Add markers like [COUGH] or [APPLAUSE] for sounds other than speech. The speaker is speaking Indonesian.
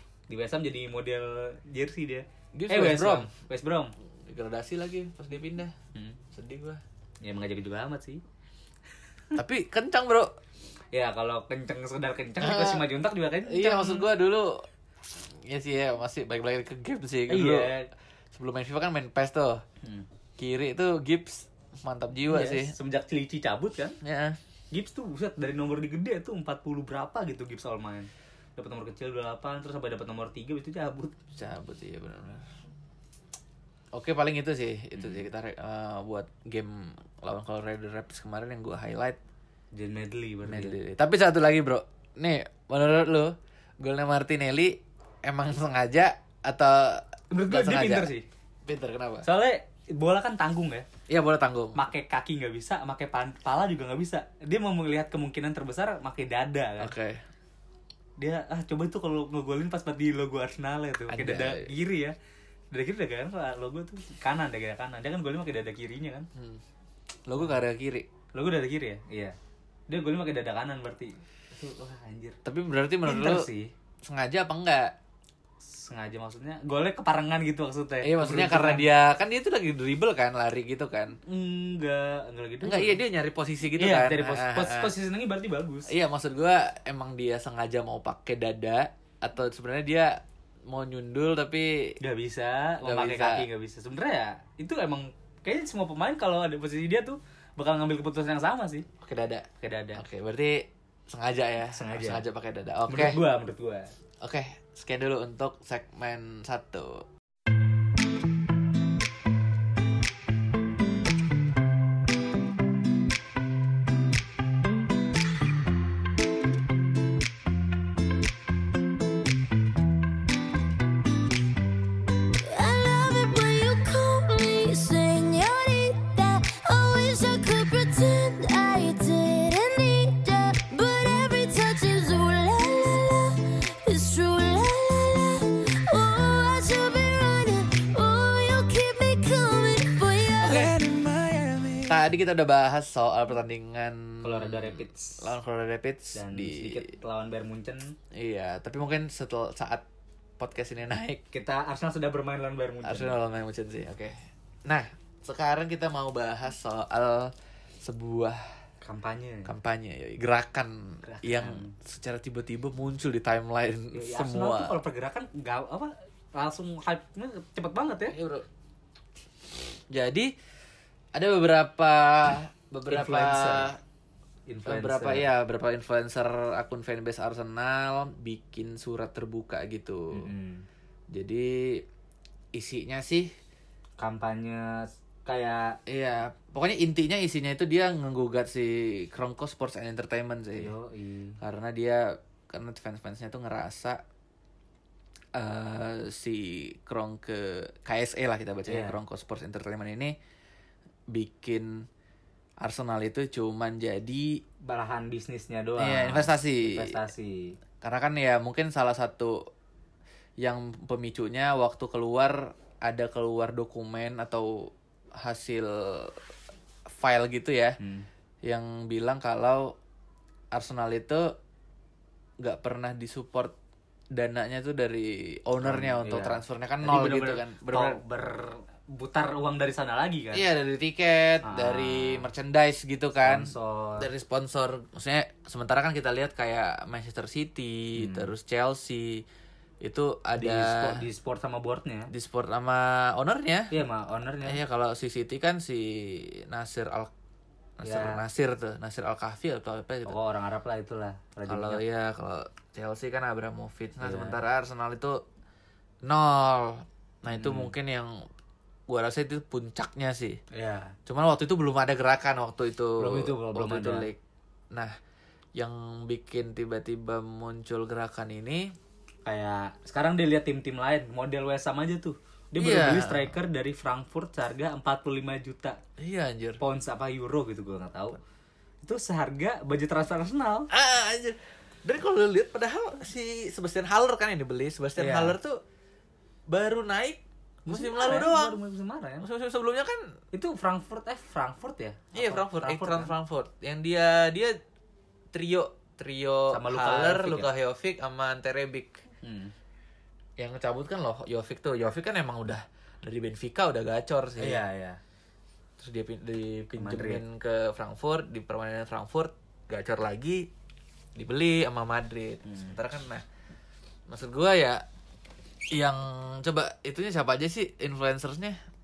Di West Ham jadi model jersey dia Gibbs Eh West West Brom West Brom Degradasi lagi pas dia pindah. Hmm. Sedih [LAUGHS] gua. Ya emang gak jadi juga amat sih Tapi kencang bro. Ya kalau kenceng sekedar kenceng di kelas maju untak juga kenceng. Eh, Iya maksud gua dulu Ya sih ya masih balik-balik ke Gibbs sih dulu. Iya. Sebelum main FIFA kan main PES tuh Hmm. Kiri itu Gibbs mantap jiwa Iya, sih Semenjak Cilici cabut kan, Ya Gibbs tuh buset dari nomor di gede tuh 40 berapa gitu Gibbs all main. Dapat nomor kecil 28 terus sampai dapat nomor 3 itu cabut. cabut sih ya benar-benar Oke paling itu sih itu Hmm. sih kita re- eh, buat game lawan Colorado Rapids kemarin yang gua highlight Dan medley berarti. Martinelli. Tapi satu lagi bro, nih menurut lu golnya Martinelli emang sengaja atau Menurut gue nggak dia pinter sih. Pinter kenapa? Soalnya bola kan tanggung ya. Iya boleh tanggung. Make kaki nggak bisa, make pan- pala juga nggak bisa. Dia mau melihat kemungkinan terbesar make dada kan. Oke. Dia ah coba tuh kalau ngegolin pas banget di logo Arsenal ya tuh, Ada. pakai iya. dada kiri ya. Dada kiri dada kanan, logo tuh kanan dada kanan. Dia kan golin pakai dada kirinya kan. Hmm. Lo gue karya kiri. Lo gue dada kiri ya? Iya. Dia golnya pakai dada kanan berarti. Itu wah anjir. Tapi berarti menurut lu Pinter sih. sengaja apa enggak? Sengaja maksudnya golnya keparengan gitu maksudnya. Iya maksudnya karena dia kan dia tuh lagi dribble kan lari gitu kan. enggak, enggak gitu. Enggak iya dia nyari posisi gitu iya, kan. dari pos Ah, ah, pos ah. posisi senengnya berarti bagus. Iya maksud gua emang dia sengaja mau pakai dada atau sebenarnya dia mau nyundul tapi Gak bisa, Nggak memakai bisa. kaki gak bisa. Sebenernya ya, itu emang kayaknya semua pemain kalau ada posisi dia tuh bakal ngambil keputusan yang sama sih. pakai dada. Ya, Pakai dada. Oke, berarti sengaja ya. Sengaja. Sengaja pakai dada. Oke. Menurut gua, menurut gua. Oke, sekian dulu untuk segmen satu. I love it when you call me señorita. I wish I could pretend I didn't need ya, but every touch is ooh la la la, it's true la la la. Oh, I should be running. Oh, you keep me coming for your Oke. Tadi kita udah bahas soal pertandingan Colorado Rapids Hmm. lawan Colorado Rapids dan di sedikit lawan Bayern Munchen. Iya, tapi mungkin setelah saat podcast ini naik Kita Arsenal sudah bermain lawan Bayern Munchen. Arsenal lawan Bayern Munchen sih. Oke. Nah, sekarang kita mau bahas soal sebuah Kampanye. kampanye ya, gerakan, Iya, Gerakan. yang secara tiba-tiba muncul di timeline Ya, ya, Arsenal tuh semua. kalau pergerakan nggak apa langsung hype-nya cepet banget ya. Iya, Bro. Jadi ada beberapa beberapa Influencer. Influencer. beberapa ya beberapa influencer akun fanbase Arsenal bikin surat terbuka gitu. Mm. Jadi isinya sih Kampanye kayak Iya, pokoknya intinya isinya itu dia ngegugat si Kronko Sports and Entertainment sih. yoi. Karena dia karena fans-fansnya tuh ngerasa eh si Kronke KSE E lah kita baca Iya. Kronko Sports Entertainment ini bikin Arsenal itu cuman jadi barahan bisnisnya doang. Iya, investasi. Investasi. Karena kan ya mungkin salah satu yang pemicunya waktu keluar ada keluar dokumen atau hasil file gitu ya Hmm. yang bilang kalau Arsenal itu nggak pernah disupport dananya tuh dari ownernya Hmm, untuk iya. transfernya kan Jadi nol gitu bener-bener kan Bener bener ber putar uang dari sana lagi kan Iya dari tiket, Ah. dari merchandise gitu kan. Sponsor. Dari sponsor. Maksudnya sementara kan kita lihat kayak Manchester City, terus Chelsea itu Hmm. di sport, ada di sport sama boardnya di sport sama ownernya. iya sama ownernya Iya kalau si City kan si Nasir Al Nasir, Iya. Nasir tuh, Nasir Al Kafi atau apa gitu. oh orang Arab lah itulah Raja kalau minyak. ya kalau Chelsea kan Abramovich. Nah, Iya. sementara Arsenal itu nol. Nah, itu mungkin yang gua rasa itu puncaknya sih. Iya. Cuman waktu itu belum ada gerakan waktu itu. Belum itu, belum- waktu belum itu ada. leak. Nah, yang bikin tiba-tiba muncul gerakan ini kayak sekarang dia lihat tim-tim lain model West sama aja tuh dia baru Iya. beli striker dari Frankfurt seharga 45 juta iya anjir. pounds apa euro gitu gue nggak tahu itu seharga budget transfer Arsenal Ah, anjir. Dan kalau lu lihat padahal si Sebastian Haller kan yang dibeli, Sebastian Iya. Haller tuh baru naik musim lalu kemarin, doang. baru musim kemarin. Musim-musim sebelumnya kan itu Frankfurt eh Frankfurt ya Iya Apa? Frankfurt, Frankfurt, kan? Frankfurt. Yang dia dia trio trio Sama Luka Haller, Jovic Luka Jovic sama Ante Rebic. Hmm. Yang cabut kan loh Jovic tuh. Jovic kan emang udah dari Benfica udah gacor sih. iya iya Terus dia pin- dipinjemin ke Frankfurt, di permainan Frankfurt gacor lagi dibeli sama Madrid. Sementara kan nah maksud gua ya yang coba itunya siapa aja sih influencersnya?